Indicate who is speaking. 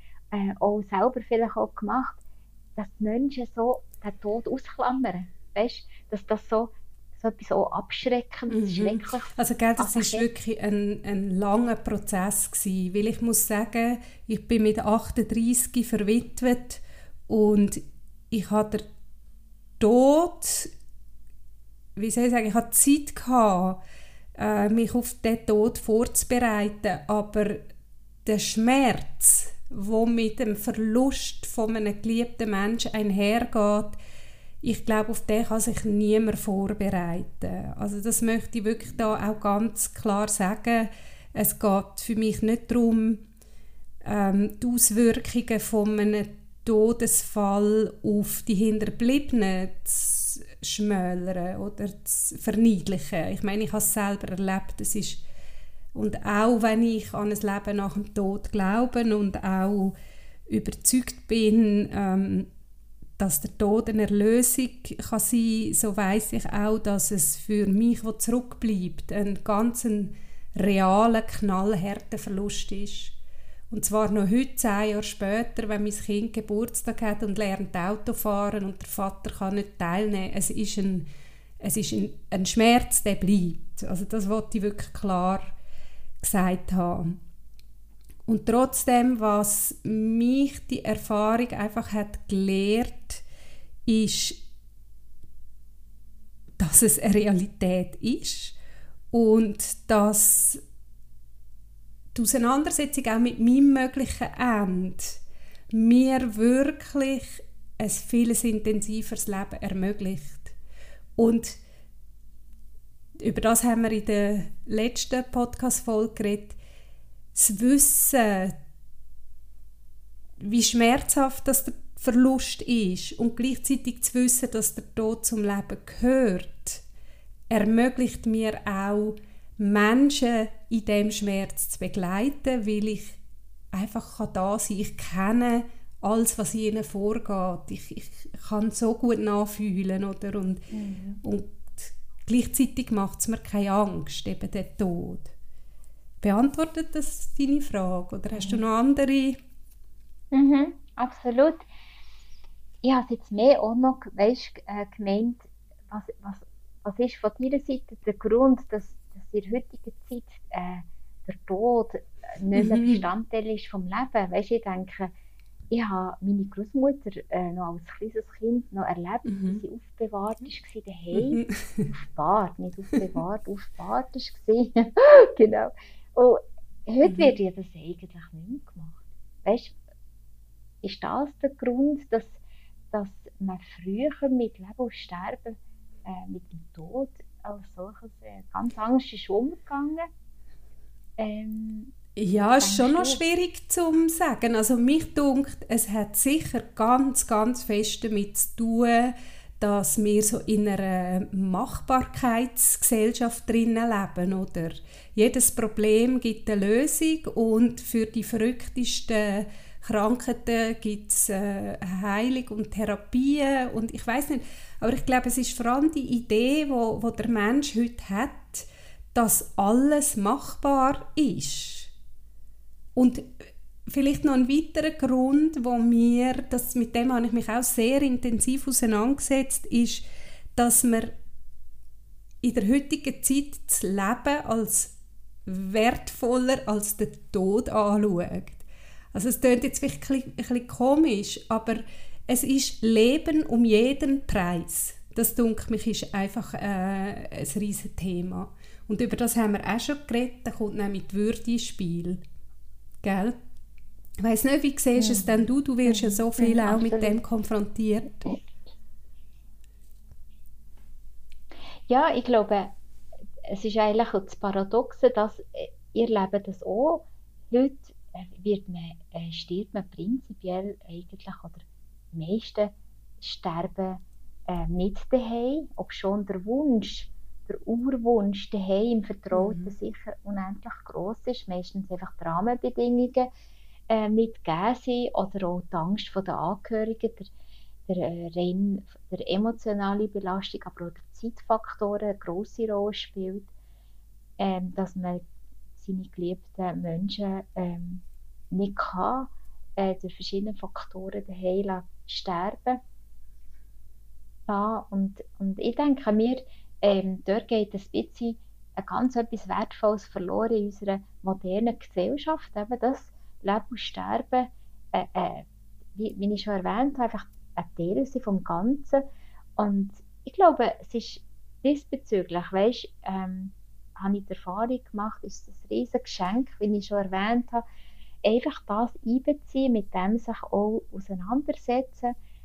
Speaker 1: äh, auch selber vielleicht auch gemacht, dass die Menschen so den Tod ausklammern? Weißt, dass das so so etwas auch Abschreckendes, mhm. Schreckliches.
Speaker 2: Also gell, das war wirklich ein, ein langer Prozess gewesen, weil ich muss sagen, ich bin mit 38 verwitwet und ich hatte den Tod, wie soll ich sagen, ich hatte Zeit gehabt, äh, mich auf den Tod vorzubereiten, aber der Schmerz, wo mit dem Verlust von einem geliebten Menschen einhergeht, ich glaube, auf den kann sich niemand vorbereiten. Also das möchte ich wirklich da auch ganz klar sagen. Es geht für mich nicht darum, ähm, die Auswirkungen von einem Todesfall auf die Hinterbliebenen zu schmälern oder zu verniedlichen. Ich meine, ich habe es selber erlebt. Es ist und auch wenn ich an ein Leben nach dem Tod glaube und auch überzeugt bin, ähm, dass der Tod eine Erlösung kann sein so weiß ich auch, dass es für mich, wo zurückbleibt, ein ganz realer, knallharter Verlust ist. Und zwar noch heute, zehn Jahre später, wenn mein Kind Geburtstag hat und lernt Auto fahren und der Vater kann nicht teilnehmen. Es ist ein, es ist ein, ein Schmerz, der bleibt. Also das wollte ich wirklich klar gesagt haben. Und trotzdem, was mich die Erfahrung einfach hat gelehrt, ist, dass es eine Realität ist und dass die Auseinandersetzung auch mit meinem möglichen Ende mir wirklich ein vieles intensiveres Leben ermöglicht. Und über das haben wir in der letzten Podcast-Folge geredet zu wissen, wie schmerzhaft das der Verlust ist und gleichzeitig zu wissen, dass der Tod zum Leben gehört, ermöglicht mir auch, Menschen in dem Schmerz zu begleiten, weil ich einfach da sein kann. Ich kenne alles, was ihnen vorgeht. Ich, ich kann so gut nachfühlen. Oder? Und, mhm. und gleichzeitig macht es mir keine Angst, eben der Tod. Beantwortet das deine Frage oder hast du noch andere?
Speaker 1: Mhm, absolut. Ich habe jetzt mehr auch noch weißt, äh, gemeint, was, was, was ist von deiner Seite der Grund, dass, dass in der heutigen Zeit äh, der Tod nicht mehr mhm. Bestandteil ist vom Leben. Weißt, ich denke, ich habe meine Großmutter äh, noch als kleines Kind noch erlebt, mhm. wie sie aufbewahrt war daheim. Mhm. Aufbewahrt, nicht aufbewahrt, aufbewahrt war. genau. Und heute mhm. wird ja das eigentlich nicht mehr gemacht. Weißt, ist das der Grund, dass, dass man früher mit Leben und Sterben, äh, mit dem Tod als solches äh, ganz anders ist umgegangen?
Speaker 2: Ähm, ja, ist schon noch schwierig zu sagen. Also mich dunkt, es hat sicher ganz, ganz fest damit zu tun, dass wir so in einer Machbarkeitsgesellschaft drinnen leben, oder? Jedes Problem gibt eine Lösung und für die verrücktesten Krankheiten gibt es äh, Heilung und Therapien und ich weiß nicht, aber ich glaube, es ist vor allem die Idee, wo, wo der Mensch heute hat, dass alles machbar ist und vielleicht noch ein weiterer Grund, wo mir, das, mit dem habe ich mich auch sehr intensiv auseinandergesetzt, ist, dass man in der heutigen Zeit das Leben als wertvoller als den Tod anschaut. Also es klingt jetzt vielleicht ein bisschen komisch, aber es ist Leben um jeden Preis. Das denke mich ist einfach äh, ein riesiges Thema. Und über das haben wir auch schon geredet, da kommt nämlich die Würde ins Spiel. Gell? Ich weiss nicht, wie siehst ja. es denn du? Du wirst ja so viel ja, auch mit dem konfrontiert.
Speaker 1: Ja, ich glaube, es ist eigentlich das Paradoxe, dass äh, ihr Leben das auch. Heute äh, wird man, äh, stirbt man prinzipiell eigentlich, oder die meisten sterben äh, nicht daheim, ob schon der Wunsch der Urwunsch daheim im Vertrauten mhm. sicher unendlich groß ist. Meistens einfach die Rahmenbedingungen äh, nicht gegeben sind oder auch die Angst der Angehörigen, der, der, äh, rein, der emotionale Belastung, aber auch der Zeitfaktoren eine grosse Rolle spielt, ähm, dass man seine geliebten Menschen ähm, nicht kann, äh, durch verschiedene Faktoren daheim sterben ja, und, und ich denke mir, ähm, dort geht ein bisschen ein ganz etwas Wertvolles verloren in unserer modernen Gesellschaft. Eben das Leben und Sterben, äh, äh, wie, wie, ich schon erwähnt habe, einfach ein Teil vom Ganzen. Und ich glaube, es ist diesbezüglich, weißt, ähm, habe ich die Erfahrung gemacht, ist es ein riesiges Geschenk, wie ich schon erwähnt habe, einfach das einbeziehen, mit dem sich auch auseinandersetzen,